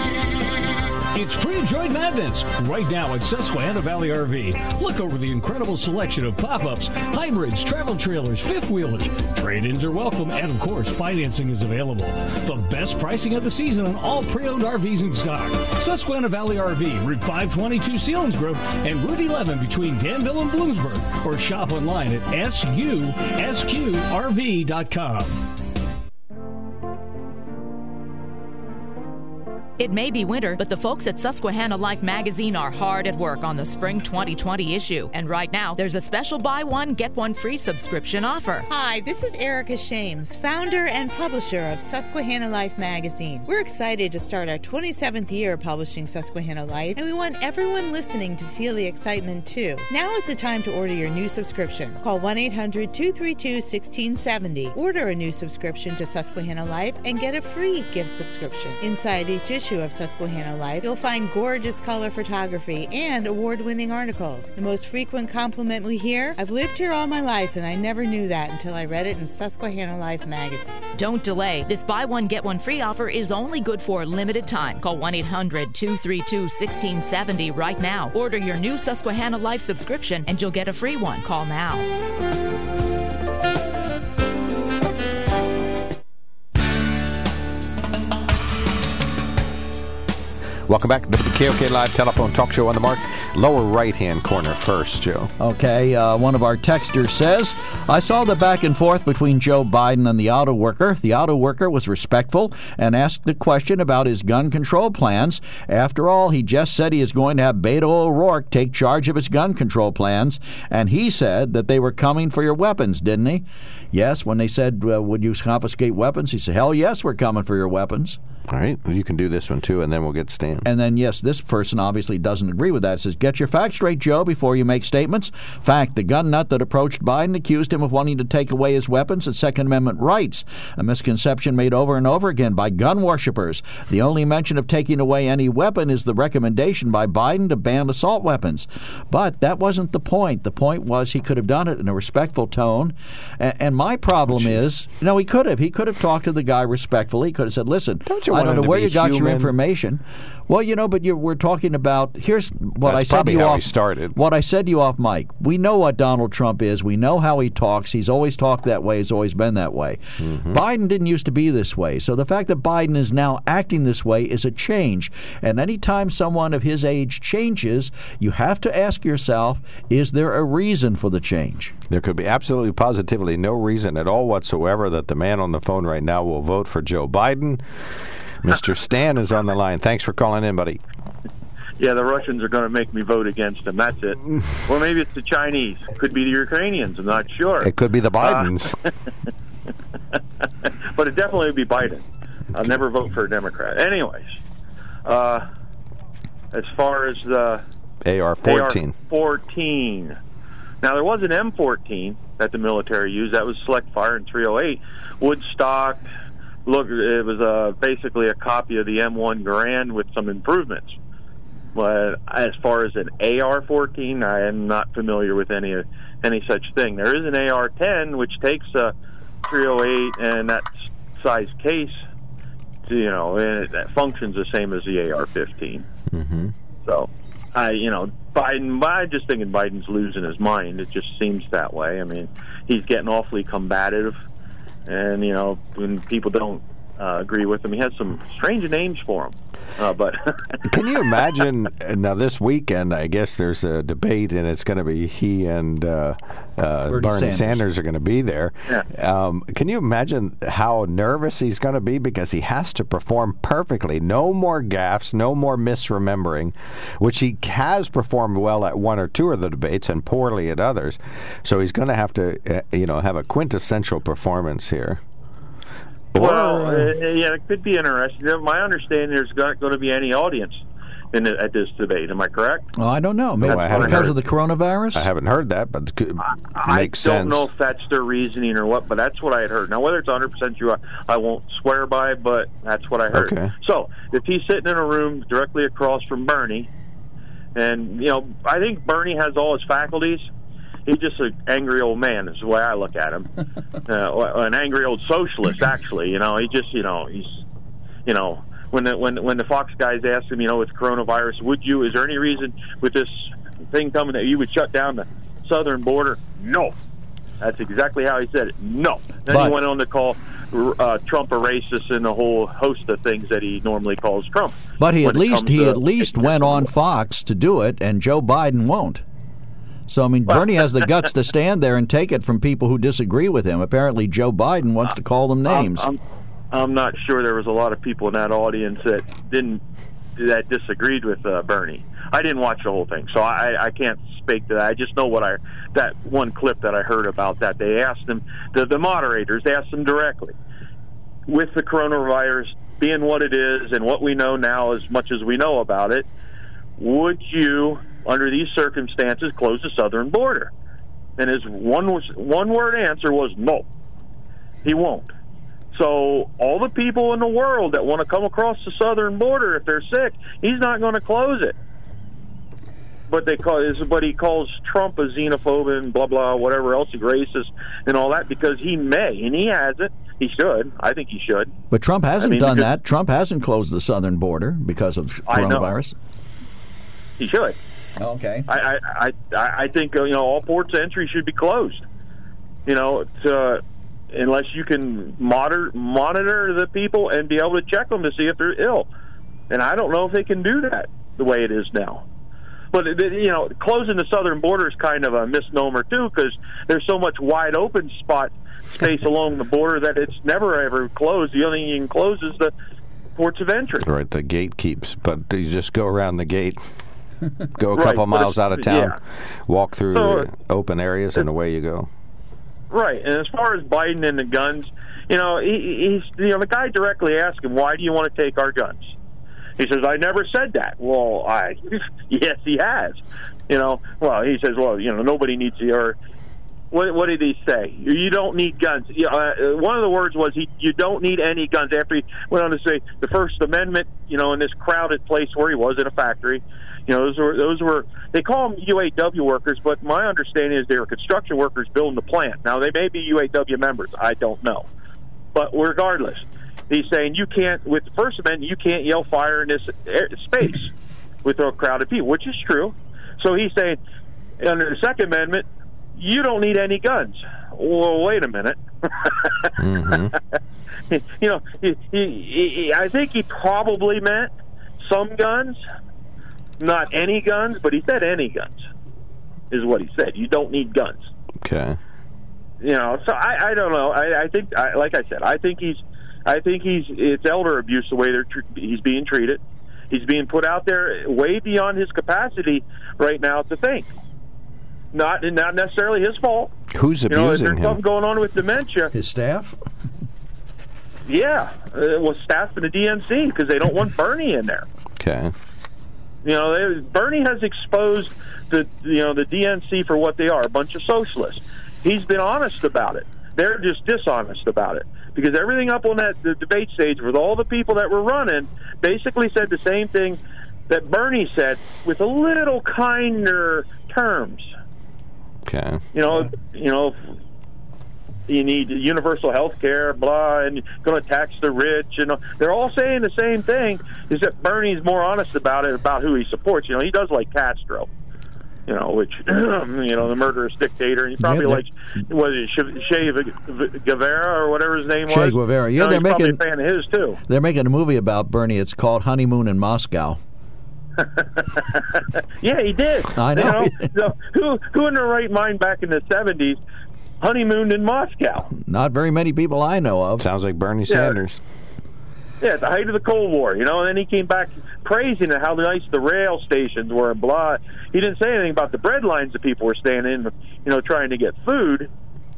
It's pre-enjoyed madness right now at Susquehanna Valley RV. Look over the incredible selection of pop-ups, hybrids, travel trailers, fifth wheelers. Trade-ins are welcome, and of course, financing is available. The best pricing of the season on all pre-owned RVs in stock. Susquehanna Valley RV, Route 522 Selinsgrove, and Route 11 between Danville and Bloomsburg, or shop online at susqrv.com. It may be winter, but the folks at Susquehanna Life magazine are hard at work on the spring 2020 issue. And right now, there's a special buy one, get one free subscription offer. Hi, this is Erica Shames, founder and publisher of Susquehanna Life magazine. We're excited to start our 27th year publishing Susquehanna Life, and we want everyone listening to feel the excitement too. Now is the time to order your new subscription. Call 1 800 232 1670. Order a new subscription to Susquehanna Life and get a free gift subscription. Inside each issue, issue of Susquehanna Life, you'll find gorgeous color photography and award winning articles. The most frequent compliment we hear I've lived here all my life and I never knew that until I read it in Susquehanna Life magazine. Don't delay. This buy one, get one free offer is only good for a limited time. Call 1 800 232 1670 right now. Order your new Susquehanna Life subscription and you'll get a free one. Call now. Welcome back to the KOK Live Telephone Talk Show on the Mark. Lower right hand corner first, Joe. Okay, uh, one of our texters says, I saw the back and forth between Joe Biden and the auto worker. The auto worker was respectful and asked a question about his gun control plans. After all, he just said he is going to have Beto O'Rourke take charge of his gun control plans, and he said that they were coming for your weapons, didn't he? Yes, when they said, uh, Would you confiscate weapons? He said, Hell yes, we're coming for your weapons. All right, you can do this one too, and then we'll get Stan. And then, yes, this person obviously doesn't agree with that. It says, Get your facts straight, Joe, before you make statements. Fact, the gun nut that approached Biden accused him of wanting to take away his weapons and Second Amendment rights, a misconception made over and over again by gun worshippers. The only mention of taking away any weapon is the recommendation by Biden to ban assault weapons. But that wasn't the point. The point was he could have done it in a respectful tone. And my problem oh, is, no, he could have. He could have talked to the guy respectfully. He could have said, Listen, Don't you I don't know where you got human? your information. Well, you know, but we're talking about here's what That's I said to you how off. started. What I said to you off mic. We know what Donald Trump is. We know how he talks. He's always talked that way. He's always been that way. Mm-hmm. Biden didn't used to be this way. So the fact that Biden is now acting this way is a change. And anytime someone of his age changes, you have to ask yourself: Is there a reason for the change? There could be absolutely positively no reason at all whatsoever that the man on the phone right now will vote for Joe Biden. Mr. Stan is on the line. Thanks for calling in, buddy. Yeah, the Russians are going to make me vote against them. That's it. or maybe it's the Chinese. Could be the Ukrainians. I'm not sure. It could be the Bidens. Uh, but it definitely would be Biden. I'll never vote for a Democrat. Anyways, uh, as far as the AR 14. AR 14. Now, there was an M14 that the military used. That was Select Fire in 308. Woodstock, look, it was uh, basically a copy of the M1 Garand with some improvements. But as far as an AR-14, I am not familiar with any any such thing. There is an AR-10 which takes a 308 and that size case, you know, and it, that functions the same as the AR-15. Mm-hmm. So, I, you know, Biden. I'm just thinking Biden's losing his mind. It just seems that way. I mean, he's getting awfully combative and you know when people don't uh, agree with him, he has some strange names for him. Uh, but can you imagine now this weekend? I guess there's a debate, and it's going to be he and uh, uh, Bernie, Sanders. Sanders. are going to be there. Yeah. Um, can you imagine how nervous he's going to be because he has to perform perfectly? No more gaffes, no more misremembering, which he has performed well at one or two of the debates and poorly at others. So he's going to have to, uh, you know, have a quintessential performance here. Well, uh, yeah, it could be interesting. My understanding there's not going to be any audience in the, at this debate. Am I correct? Well, I don't know. Maybe I haven't because heard. of the coronavirus. I haven't heard that, but it could- I makes don't sense. know if that's their reasoning or what, but that's what I had heard. Now, whether it's 100% true, I, I won't swear by, but that's what I heard. Okay. So, if he's sitting in a room directly across from Bernie, and, you know, I think Bernie has all his faculties. He's just an angry old man, is the way I look at him. uh, an angry old socialist, actually. You know, he just, you know, he's, you know, when the, when when the Fox guys asked him, you know, with coronavirus, would you? Is there any reason with this thing coming that you would shut down the southern border? No. That's exactly how he said it. No. Then But- he went on to call uh, Trump a racist and a whole host of things that he normally calls Trump. But he at least he at least went on Fox to do it, and Joe Biden won't. So I mean, Bernie has the guts to stand there and take it from people who disagree with him. Apparently, Joe Biden wants to call them names. I'm, I'm, I'm not sure there was a lot of people in that audience that didn't that disagreed with uh, Bernie. I didn't watch the whole thing, so I, I can't speak to that. I just know what I that one clip that I heard about that they asked him the the moderators asked him directly with the coronavirus being what it is and what we know now as much as we know about it. Would you, under these circumstances, close the southern border? And his one one word answer was no. He won't. So all the people in the world that want to come across the southern border, if they're sick, he's not going to close it. But they call but he calls Trump a xenophobe and blah blah whatever else, he racist and all that because he may and he hasn't. He should. I think he should. But Trump hasn't I mean, done that. Trump hasn't closed the southern border because of coronavirus. He should. Okay. I I I, I think uh, you know all ports of entry should be closed. You know, to, unless you can monitor monitor the people and be able to check them to see if they're ill. And I don't know if they can do that the way it is now. But it- it- you know, closing the southern border is kind of a misnomer too, because there's so much wide open spot space along the border that it's never ever closed. The only thing you can close is the ports of entry. Right, the gate keeps, but you just go around the gate, go a Right, couple miles out of town, yeah. walk through So- open areas, and away you go. Right, and as far as Biden and the guns, you know, he, he's you know the guy directly asked him, "Why do you want to take our guns?" He says, "I never said that." Well, I yes, he has. You know, well, he says, "Well, you know, nobody needs to." Or what? What did he say? You don't need guns. You know, uh, one of the words was he. You don't need any guns. After he went on to say the First Amendment, you know, in this crowded place where he was in a factory, you know, those were those were they call them UAW workers, but my understanding is they were construction workers building the plant. Now they may be UAW members. I don't know, but regardless, he's saying you can't with the First Amendment you can't yell fire in this space with a crowd of people, which is true. So he's saying under the Second Amendment you don't need any guns. Well, wait a minute. Mm-hmm. you know, he, he, he, I think he probably meant some guns, not any guns, but he said any guns, is what he said. You don't need guns. Okay. You know, so I, I don't know. I, I think, I, like I said, I think he's, I think he's, it's elder abuse the way they're, tr- he's being treated. He's being put out there way beyond his capacity right now to think. Not, not necessarily his fault. Who's You know, if abusing there's him? something going on with dementia. His staff? Yeah, uh, well, staff in the DNC because they don't want Bernie in there. Okay. You know, they, Bernie has exposed the you know the DNC for what they are, a bunch of socialists. He's been honest about it. They're just dishonest about it because everything up on that the debate stage with all the people that were running basically said the same thing that Bernie said with a little kinder terms. Okay. You know, you know, you need universal health care, blah, and you're going to tax the rich. You know, they're all saying the same thing. Is that Bernie's more honest about it, about who he supports. You know, he does like Castro. You know, which you know, the murderous dictator, and he probably Yeah, likes was it Che Che Guevara or whatever his name was. Che Guevara. Yeah, You know, they're probably making- a fan of his too. They're making a movie about Bernie. It's called Honeymoon in Moscow. Yeah, he did. I know. You know, so who who in their right mind back in the seventies honeymooned in Moscow? Not very many people I know of. Sounds like Bernie Yeah. Sanders. Yeah, at the height of the Cold War, you know, and then he came back praising how nice the rail stations were and blah. He didn't say anything about the bread lines that people were staying in, you know, trying to get food.